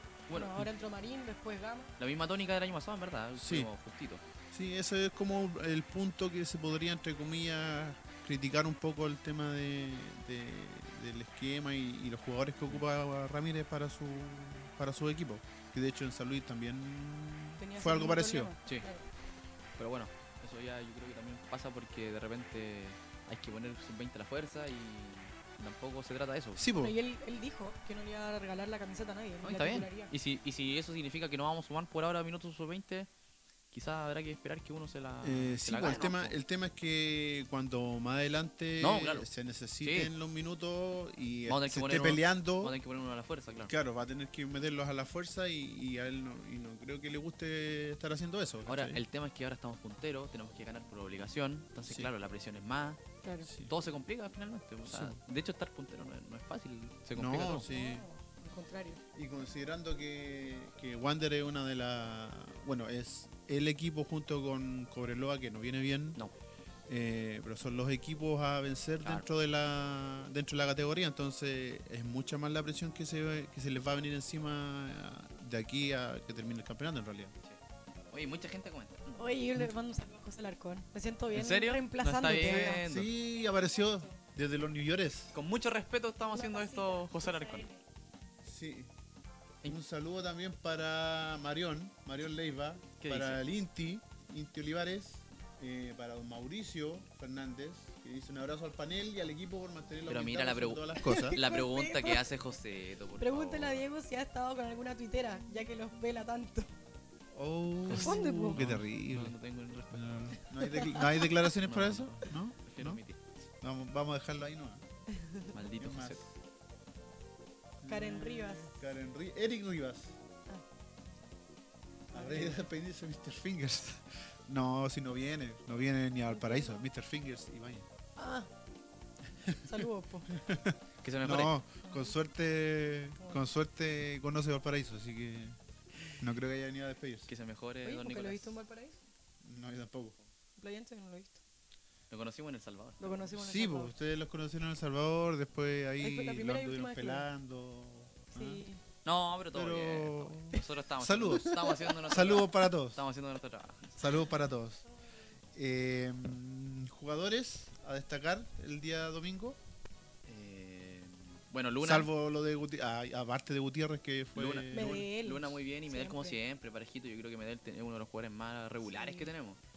Bueno, Bueno, ahora entró Marín, después Gama. la misma tónica del año pasado, en verdad. Sí. fuimos justito. Sí, ese es como el punto que se podría, entre comillas, criticar un poco el tema de, de- del esquema y, y los jugadores que ocupa Ramírez para su, para su equipo. Que de hecho en San Luis también Tenía fue ese algo mismo parecido. problema. Sí. Claro. Pero bueno, eso ya yo creo que también pasa porque de repente hay que poner sub-20 a la fuerza y tampoco se trata de eso. Sí, po. Bueno, y él, él dijo que no le iba a regalar la camiseta a nadie. No, la está bien. titularidad. Y si, y si eso significa que no vamos a sumar por ahora minutos sub-20, quizás habrá que esperar que uno se la. Eh, Ah, se sí, la po, gane, el, tema, ¿no? el tema es que cuando más adelante No, claro. se necesiten los minutos y Vamos a tener que se esté poner uno- peleando, Vamos a tener que poner uno a la fuerza, claro. claro, va a tener que meterlos a la fuerza y, y a él no, y no creo que le guste estar haciendo eso. Ahora, ¿cachai? el tema es que ahora estamos punteros, tenemos que ganar por obligación. Entonces, Sí. claro, la presión es más. Claro. Sí. Todo se complica finalmente. o sea, De hecho, estar puntero no es, no es fácil. Se No, complica todo. sí. No, al contrario. Y considerando que, que Wander es una de las. Bueno, es el equipo junto con Cobreloa que no viene bien. No. Eh, pero son los equipos a vencer Claro. dentro de la dentro de la categoría. Entonces es mucha más la presión que se, que se les va a venir encima de aquí a que termine el campeonato en realidad. Oye, mucha gente comenta. Oye, yo le mando un saludo a José Larcón. Me siento bien ¿En serio? reemplazándote. No está ¿no? bien. Entiendo. Sí, apareció desde los New Yorkers. Con mucho respeto estamos Una haciendo pasita, esto, José José Alarcón. L. Sí. Ey. Un saludo también para Marión, Marión Leiva, ¿Qué para el Inti, Inti Olivares, eh, para don Mauricio Fernández, que dice un abrazo al panel y al equipo por mantener la Pero humildad mira la sobre pregu- todas las cosas. La José. pregunta que hace José, por Pregúntale a favor. Diego si ha estado con alguna tuitera, ya que los pela tanto. oh, Responde, po. qué No, terrible. No, no tengo el respeto. Bueno, ¿No hay, decla- no hay declaraciones No, para no. eso? ¿No? Prefiero ¿No? omitir. Vamos, vamos a dejarlo ahí nomás. Maldito ¿Quién más? José. Karen Rivas. Mm, Karen Ri- Eric Rivas. Ah. A ver, dependiente de Mr. Fingers. No, si no viene, no viene ni al paraíso. Mr. Fingers y vaya. Ah. Saludos, po. Que se mejore. No, con suerte, con suerte conoce Valparaíso, así que no creo que haya venido a despedirse. Que se mejore, Oye, Eh, don porque lo Nicolás. he visto en Valparaíso. No, yo tampoco. En Playa Ancha yo no lo he visto. Lo conocimos en El Salvador. Lo conocimos en Sí, el pues Salvador. ustedes los conocieron en El Salvador, después Ahí ahí, fue la lo primera y anduvieron última vez que pelando. ¿ah? Ah. Sí. No, pero todo Pero- bien, todo bien. Nosotros estábamos Saludos. haciendo- estábamos haciendo ¿ah? nuestro Saludos trabajo. para todos. Estábamos haciendo nuestro trabajo. Saludos para todos. Eh, jugadores, a destacar el día domingo? Eh, bueno, Luna. Salvo lo de Gutiérrez, aparte de Gutiérrez que fue... Luna, Me Luna- de él. Luna muy bien y Medel como Siempre. siempre, parejito. Yo creo que Medel te- es uno de los jugadores más regulares Sí. que tenemos.